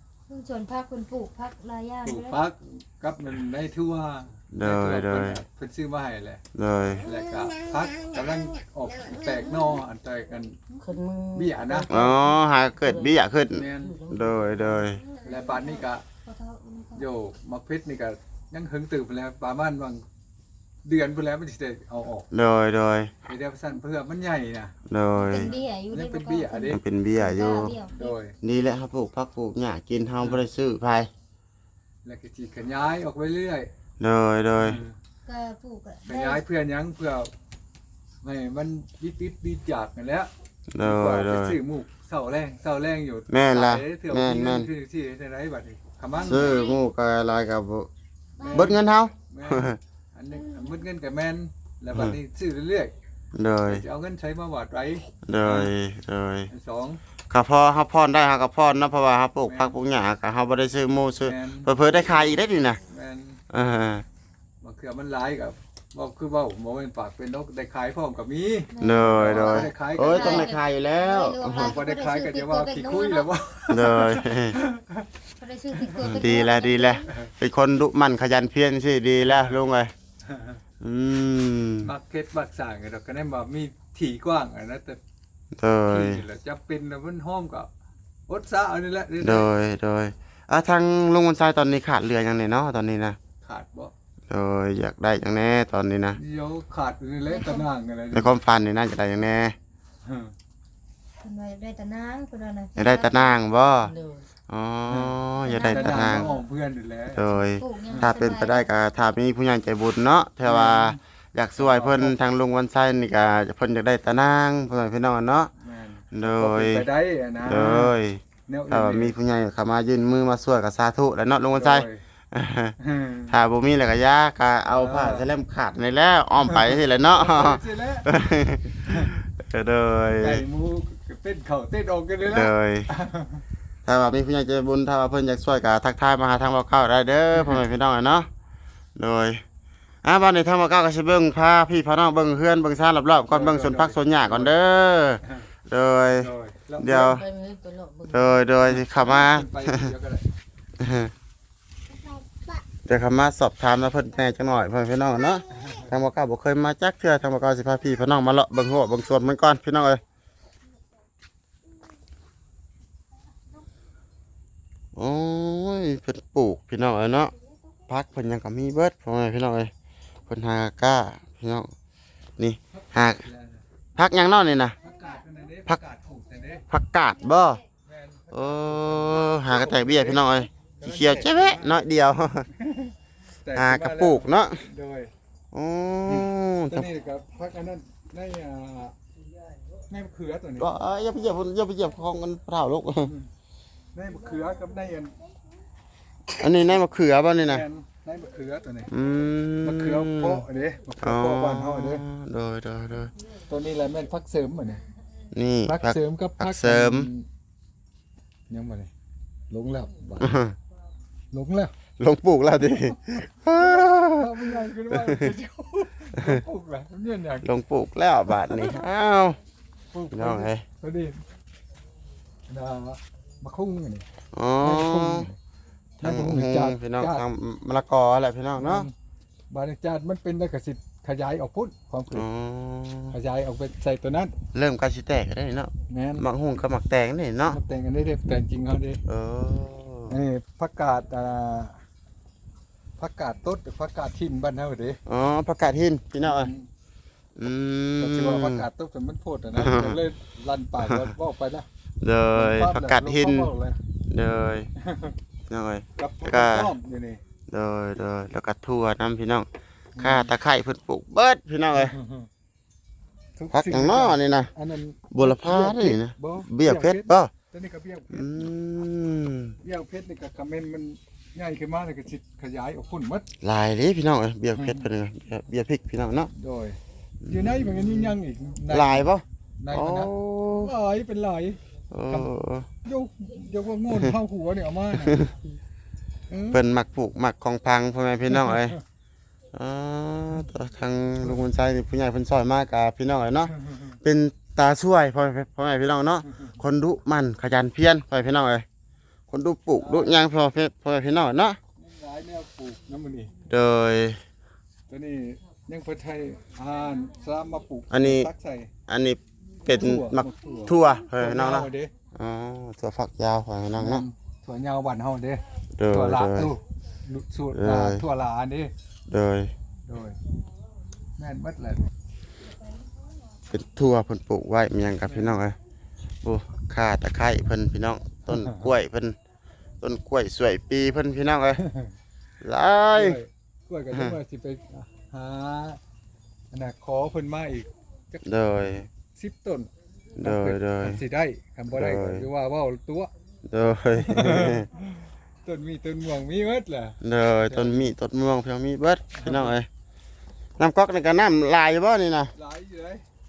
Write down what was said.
เพิ่นสวนผักเพิ่นปลูกผักหลายอย่างปลูกเลยพักกับมันได้ทั่วเลยเลยเพิ่นซื้อมาให้แหละเลยแล้วก็พักกำลังออกแตกหนออันแตกกันคนมึงเบี้ยนะอ๋อหาเกิดเบี้ยขึ้น แม่นเลยเลยและปานนี้ก็ขอเท่ามันก็โยมักเพชรนี่ก็ยังหึงตื่นไปแล้วประมาณบาง เดือนไปแล้วมันสิได้เอาออกเลยเลยไอ้เดียวสั้นเพื่อมันใหญ่นะเลยเป็นเบี้ยอยู่ยังด้เป็นเบี้ยเด้มันเป็นเบี้ยอยู่เบี้ยโดยนี่แหละครับปลูกผักปลูกหญ้ากินเฮาบ่ได้ซื้อไผแล้วก็สิขยายออกไปเรื่อยเลยเลยก็ปลูกอะขยายเพื่อหยังเพื่อให้มันยิดติดดีจากนั่นแหละเลดีกว่ายเลไปยซื้อหมูกเสาแรงเสาแรงอยู่แม่นล่ะหลายเถื่อแม่นมีแม่เงินนคือที่ในไรบัดนี้ขมังซื้อหมูกะลอยกับบ่เบิดเงินเฮาแม่น อันนึงมึดเงินกับแม่นแล้วบัดนี้ซื้อเรื่อยเลยๆจะเอาเงินใช้มาวัดไว้เลยเลยอันสองข้าพอเฮาพรได้เฮาก็พรเนาะเพราะว่าเฮาปลูกผักปลูกหญ้าก็เฮาบ่ได้ซื้อหมูซื้อแม่นเพิ่นๆได้ขายอีกได้นี่นะแม่นเออบางเทื่อมันหลายกับบอกคือเว่าบ่เป็นปากเป็นนกได้ขายพร้อมกับมีเลยเลยได้ขายโอ้ยต้องได้ขายอยู่แล้วบ่ได้ขายก็จะว่าขี้คุยแล้วบ่เลยบ่ได้ชื่อติดตัวดีแล้วดีแล้วเป็นคนดุมันขยันเพียรสิดีแล้วลุงเอ้ย อืมมักเพชรมักสร้างก็ดอกก็ได้มามีถี่กว้างอะนะแต่โดย ที่แล้วจะเป็นแล้วมันห้อมกับอดซะเอานี่แหละนี่โดยโดยอะทางลุงวันทรายตอนนี้ขาดเรือยังไงเนาะตอนนี้นะ ขาดบ่โดยอยากได้อย่างแน่ตอนนี้นะ เดี๋ยวขาดนี่แหละตะนางอะไรในความฝันนี่น่าจะได้อย่างแน่เพิ่นว่าได้แต่นางเพิ่นว่าน่ะอยากได้ตะนางบ่เด้อ อ๋ออยากได้ตะนางของเพื่อนนี่แหละโดย ปลูกยังถ้าเป็นไปได้ก็ถ้ามีผู้ใหญ่ใจบุญเนาะถ้าว่าอยากช่วยเพิ่นทางลุงวันไส้นี่ก็เพิ่นอยากได้ตะนางเพิ่นพี่น้องเนาะแม่นโดบ่ยเป็นไปได้อะนะโดยแนวอื่นถ้าว่ามีผู้ใหญ่เข้ามายื่นมือมาช่วยก็สาธุแล้วเนาะลุงวันไส้โดยอืม ถ้าบ่มีแล้วก็ยาก็เอาผ้าสแลมขาดนี่แล้วอ้อมไปสิแหละเนาะ เสร็จแล้วโดยไก่หมูก็เต้นเข่าเต้นออกกันเลยโดละย ถ้าว่ามีผู้ใหญ่ใจบุญถ้าว่าเพิ่นอยากช่วยก็ทักทายมาหาทางเราเก้าได้เด้อพ่อแม่พี่น้องเนาะโดยอ่าบ้านนี้ทางเราเก้าก็สิเบิ่งพาพี่พาน้องเบิ่งเฮือนเบิ่งซ่านรอบๆก่อนเบิ่งสวนผักสวนหญ้าก่อนเด้อโดยเดี๋ยวไปมือไปเลาะเบิ่งโดยโดยสิเข้ามา ไปเดี๋ยวก็ได้เดี๋ยวเข้ามาสอบถามแล้วเพิ่นแหน่จังหน่อยพ่อแม่พี่น้องเนาะทางเราเก้าบ่เคยมาจักเทื่อทางเราเก้าสิพาพี่พาน้องมาเลาะเบิ่งหัวเบิ่งสวนมันก่อนพี่น้องเอ้ย โอ้ยเพิ่นปลูกพี่น้องเอ้ยเนาะพักเพิ่นยังก็มีเบิดพ่อแม่พี่น้องเอ้ยเพิ่นหากล้าพี่น้องนี่หากพักหยังเนาะนี่นะผักกาดกันนะเด้ผัผักกกาดปลูกแต่เด้ผักกาดบ่แม่นโอ้หากระแตกเบี้ยพี่น้องเอ้ยสีเขียวแจ๊ะแวะน้อยเดียวแต่หากระปุกเนาะโดยโอ้ตัวนี้กับพักอันนั้นได้อ่าแม่มะเขือตัวนี้บ่เอ้ยอย่าไปเหยียบอย่าไปเหยียบของกันเปล่าลูก ได้มะเขือกับได้อันอันนี้ในมะเขือบ่นี่นะแม่นได้มะเขือตัวนี้อืมมะเขือโปะอันนี้มะเขืออ๋อโปะบ้านเฮาอันนี้โดยโดยโดยตัวนี้แหละแม่นพักเสริมอันนี้นี่พักผักเสริมกับผัพักเสริมยังบ่นี่หลงแล้วบาดหลงแล้วลงปลูกแล้วดิถ้ามันใหญ่ขึ้นว่าปลูกแล้วมันเนี่ยอย่างลงปลูกแล้วบาดนี้อ้าวปลูกพี่น้องเอ้ยตัวนี้นะ มะคุ้งอันนี้อ๋อให้ผมทางจัดพี่น้องจัดทางมะละกอแหละพี่น้องเนาะบาริจาดมันเป็นได้กสิทธิ์ขยายออกพุ่นความผลิอ๋ตอขยายออกไปใส่ตัวนั้น เริ่มการสิแตกได้เนาะแม่นหมักหุ่งกับหมักแตงนี่เนาะมาแต่งกันได้เด็แต่งจริงเขาดิเออนี่ผักกาดอ่าผักกาดต้นผักกาดทิมบ้านเฮาเด้อ๋อผักกาดหินพี่น้องเอ้ยอืมก็สิว่าผักกาดต้นแต่มันโพดอะนะก็เลยลั่นปากแล้วบอกไปนะ เลยผักกาดหินลงความเว้าเลยเลยน้องเอ้ยกับผักก็กาดต้อมอยู่นี่เลยเลยแล้วก็ทั่วน้ำพี่น้องข้าตะไคร้เพิ่นปลูกเบิดพี่น้องเอ้ยทุผักอย่างน้อนี่นะอันนั้นบุรพานี่นะบ่เบี้ยเพชรบ่ตัวนี้ก็เบี้ยเพชอืรมเบี้ยเพชรนี่ก็คอมเมนต์มันใหญ่ขึ้นมาแล้วก็สิขยายออกพุ่นหมดลายเลยพี่น้องเอ้ยเบี้ยเพชรเพิ่นน่ะเบี้ยเบี้ยพริกพี่น้องเนาะโดยอยู่ในมันก็ยิ่งยังอีกในลายบ่ในโอ้มันนะหลายเป็นหลาย เออยกยกว่าโง่นเข้าหัวเนี่ยเอามาน่ะเออเพิ่นมักปลูกมักของพังพ่อแม่พี่น้องเอ้ยอ๋อตัวทางลุงบุญชัยนี่ผู้ใหญ่เพิ่นซอยมากกับพี่น้องเอ้ยเนาะ เป็นตาช่วยพ่อแม่พ่อแม่พี่น้องเนาะ คนดุมันขยันเพียรพ่อแม่พี่น้องเอ้ยคนดุปลูกดุหยังพ่อแม่พ่อแม่พี่น้องเนาะ หลายแนวปลูกน้ำมันนี่โดย ตัวนี้ยังเพิ่นไทยอาหารสามมาปลูกอันนี้ ตักใส่อันนี้ เป็นถั่วมักถั่วทั่วพ่อแม่พี่น้องเนาะถั่วเด้อ๋อถั่วฝักยาวพ่อแม่พี่น้องเนาะถั่วยาวบ้านเฮาเด้โดยถั่วลาโดยตู้สูตรเออถั่วลาเด้โดยโดยแม่นหมดแหละเป็นทั่วเพิ่นปลูกไว้มีหยังกับพี่น้องเอ้ยโอ้ข่าตะไคร้เพิ่นพี่น้อง ต้นกล้วยเพิ่นต้นกล้วยสวยปีเพิ่นพี่น้องเอ้ยหลากล้ยวยกล้วยก็จะว่าสิไปหาอันน่ะขอเพิ่นมาอีกโดย 10ต้นโดยโดย สิได้คำบ่ได้ก็โดยคือว่าเว้าตัว โดย ต้นมีต้นม่วงมีหมดแหละเด้อต้นมีต้นม่วงเพียงมีเบิดพี่น้องเอ้ยน้ำก๊อกนี่ก็น้ำลายบ่นี่นะหลายอยู่เลย